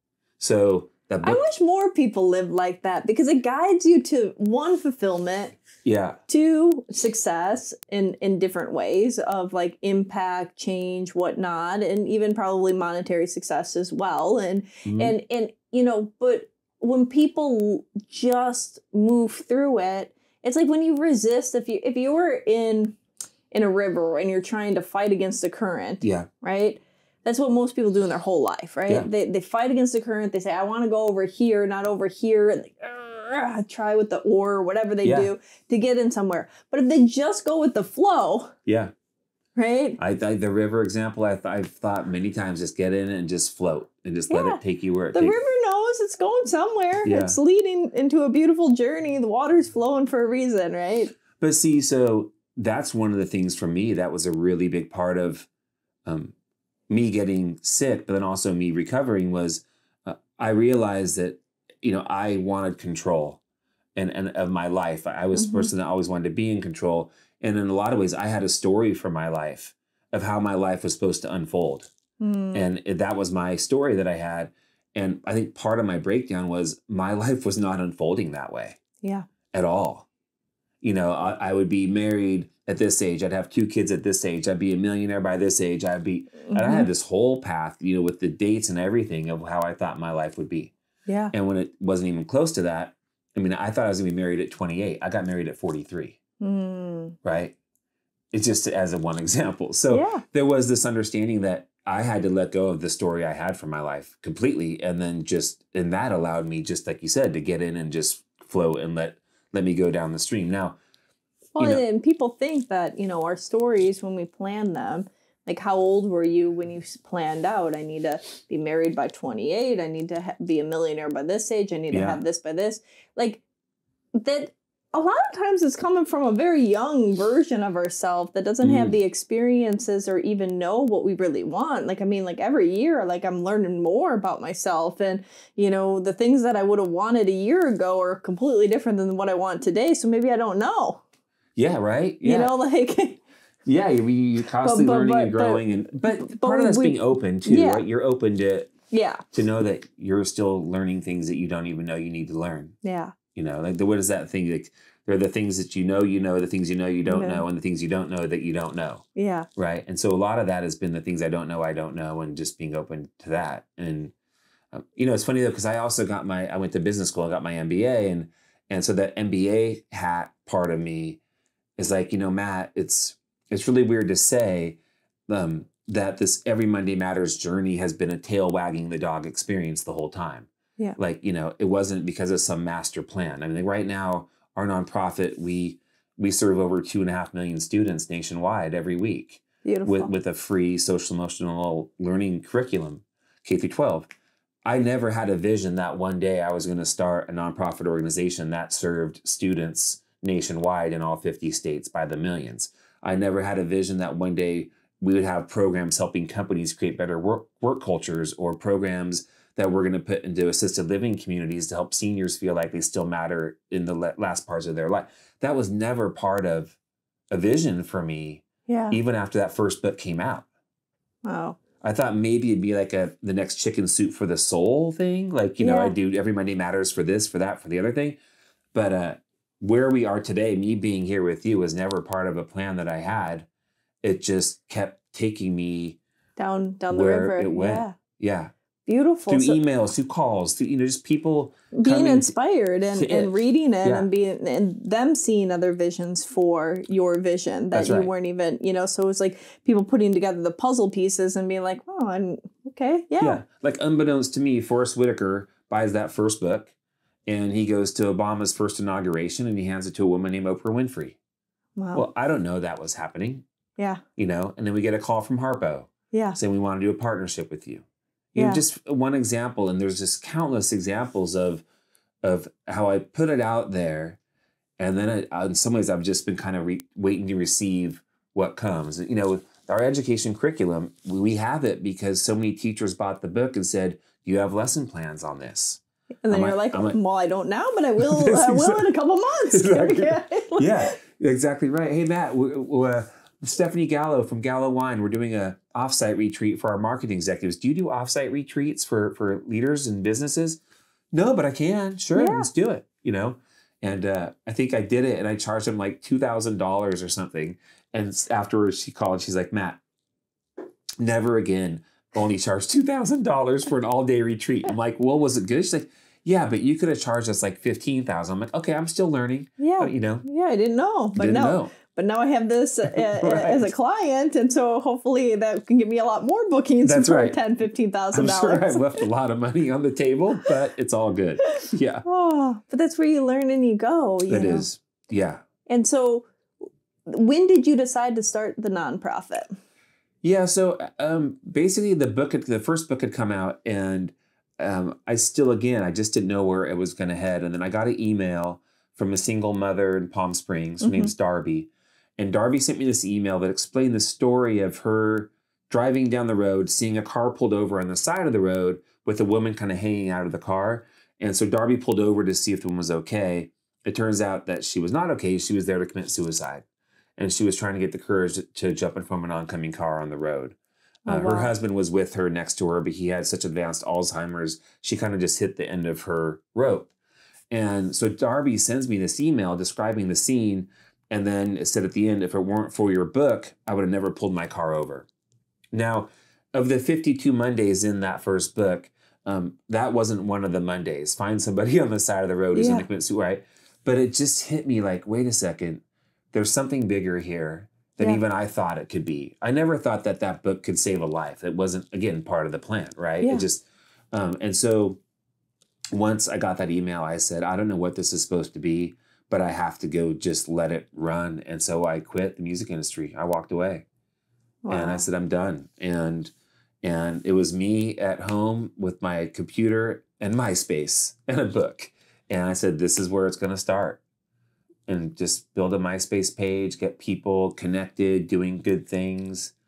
So that I wish more people lived like that because it guides you to one fulfillment, yeah, two success in in different ways of like impact, change, whatnot, and even probably monetary success as well. And mhm, and and you know but when people just move through it it's like when you resist if you if you were in in a river and you're trying to fight against the current yeah, right that's what most people do in their whole life right Yeah. they, they fight against the current they say i want to go over here not over here and they try with the oar or whatever they Yeah. do to get in somewhere but if they just go with the flow yeah. right I, I the river example, I th- I've thought many times, just get in and just float and just let it take you where it the takes. river knows it's going somewhere Yeah. it's leading into a beautiful journey the water's flowing for a reason right But see, so that's one of the things for me that was a really big part of um, me getting sick, but then also me recovering was uh, I realized that you know I wanted control and and of my life. I was Mhm. the person that always wanted to be in control, and in a lot of ways, I had a story for my life of how my life was supposed to unfold Hmm. and that was my story that I had. And I think part of my breakdown was my life was not unfolding that way yeah at all. You know, I, I would be married at this age. I'd have two kids at this age. I'd be a millionaire by this age. I'd be, and I had this whole path, you know, with the dates and everything of how I thought my life would be. yeah And when it wasn't even close to that, I mean, I thought I was gonna be married at 28. I got married at 43, Hmm. right? It's just as a one example. So yeah there was this understanding that I had to let go of the story I had for my life completely, and then just and that allowed me, just like you said, to get in and just flow and let let me go down the stream. Now, Well, you know- and people think that you know our stories when we plan them. Like, how old were you when you planned out? I need to be married by twenty eight. I need to ha- be a millionaire by this age. I need to have this by this. Like that. A lot of times, it's coming from a very young version of ourselves that doesn't have Mm. the experiences or even know what we really want. Like, I mean, like every year, like I'm learning more about myself, and you know, the things that I would have wanted a year ago are completely different than what I want today. So maybe I don't know. Yeah, right, yeah, You know, like yeah, you- you're constantly but- learning but- and but- growing, and but, but part of that's we- being open too, Yeah. right? You're open to yeah, to know that you're still learning things that you don't even know you need to learn. yeah, You know, like the, what is that thing? Like there are the things that you know you know, the things you know you don't Yeah. know, and the things you don't know that you don't know. yeah. right and so a lot of that has been the things i don't know i don't know and just being open to that and uh, you know, it's funny though because I also got my I went to business school. I got my MBA, and and so that MBA hat part of me is like, you know, Matt, it's it's really weird to say um, that this every Monday matters journey has been a tail wagging the dog experience the whole time. Yeah. Like you know, it wasn't because of some master plan. I mean, like right now, our nonprofit we we serve over two and a half million students nationwide every week Beautiful. with with a free social emotional learning curriculum, K through twelve. I never had a vision that one day I was going to start a nonprofit organization that served students nationwide in all 50 states by the millions. I never had a vision that one day we would have programs helping companies create better work, work cultures or programs that we're going to put into assisted living communities to help seniors feel like they still matter in the last parts of their life. That was never part of a vision for me, yeah. even after that first book came out. Wow. I thought maybe it'd be like a the next chicken soup for the soul thing. Like, you know, I do every Monday matters for this, for that, for the other thing. But uh where we are today, me being here with you was never part of a plan that I had. It just kept taking me, Down down the river. it went. Yeah. yeah, Beautiful. through So emails, through calls, through you know, just people being inspired and, and reading it Yeah. and being and them seeing other visions for your vision that That's you right. weren't even, you know, so it was like people putting together the puzzle pieces and being like, Oh, I'm okay, yeah. Yeah. Like unbeknownst to me, Forest Whitaker buys that first book and he goes to Obama's first inauguration and he hands it to a woman named Oprah Winfrey. Wow. Well, I don't know that was happening, yeah. you know, and then we get a call from Harpo. Yeah. saying we want to do a partnership with you. You Yeah. know, just one example, and there's just countless examples of of how I put it out there, and then I, in some ways I've just been kind of re- waiting to receive what comes. You know, with our education curriculum, we have it because so many teachers bought the book and said, "Do you have lesson plans on this?" And then I'm you're like- like, Well, I don't now, but I will I will exact- in a couple months. Exactly. Yeah. exactly right. Hey Matt, w- w- uh, Stephanie Gallo from Gallo Wine, we're doing a offsite retreat for our marketing executives. Do you do offsite retreats for for leaders and businesses? No, but I can. Sure, Yeah. let's do it. You know, and uh, I think I did it, and I charged them like two thousand dollars or something. And afterwards, she called. She's like, Matt, never again. Only charge two thousand dollars for an all day retreat. I'm like, well, was it good? She's like, yeah, but you could have charged us like fifteen thousand. I'm like, okay, I'm still learning. Yeah. But, you know, Yeah, I didn't know. But didn't no, know. but now I have this uh, uh, as a client, and so hopefully that can give me a lot more bookings That's for right. ten, fifteen thousand I'm sure. I've left a lot of money on the table, but it's all good. Yeah, Oh, but that's where you learn and you go. You it know? is. Yeah. And so, when did you decide to start the nonprofit? Yeah. So um, basically, the book, had, the first book had come out, and um, I still, again, I just didn't know where it was going to head. And then I got an email from a single mother in Palm Springs. Her Mhm. name's Darby. And Darby sent me this email that explained the story of her driving down the road, seeing a car pulled over on the side of the road with a woman kind of hanging out of the car. And so Darby pulled over to see if the woman was okay. It turns out that she was not okay. She was there to commit suicide. And she was trying to get the courage to jump in from an oncoming car on the road. Oh, Uh, Her husband was with her next to her, but he had such advanced Alzheimer's, she kind of just hit the end of her rope. And so Darby sends me this email describing the scene. And then it said at the end, if it weren't for your book, I would have never pulled my car over. Now, of the 52 Mondays in that first book, um, that wasn't one of the Mondays. Find somebody on the side of the road who's Yeah. going to commit suicide, right? But it just hit me like, wait a second, there's something bigger here than Yeah. even I thought it could be. I never thought that that book could save a life. It wasn't, again, part of the plan, right? Yeah. It just, um, and so once I got that email, I said, I don't know what this is supposed to be, but I have to go just let it run. And so I quit the music industry. I walked away and I said, I'm done. And and it was me at home with my computer and MySpace and a book. And I said, this is where it's gonna start. And just build a MySpace page, get people connected, doing good things.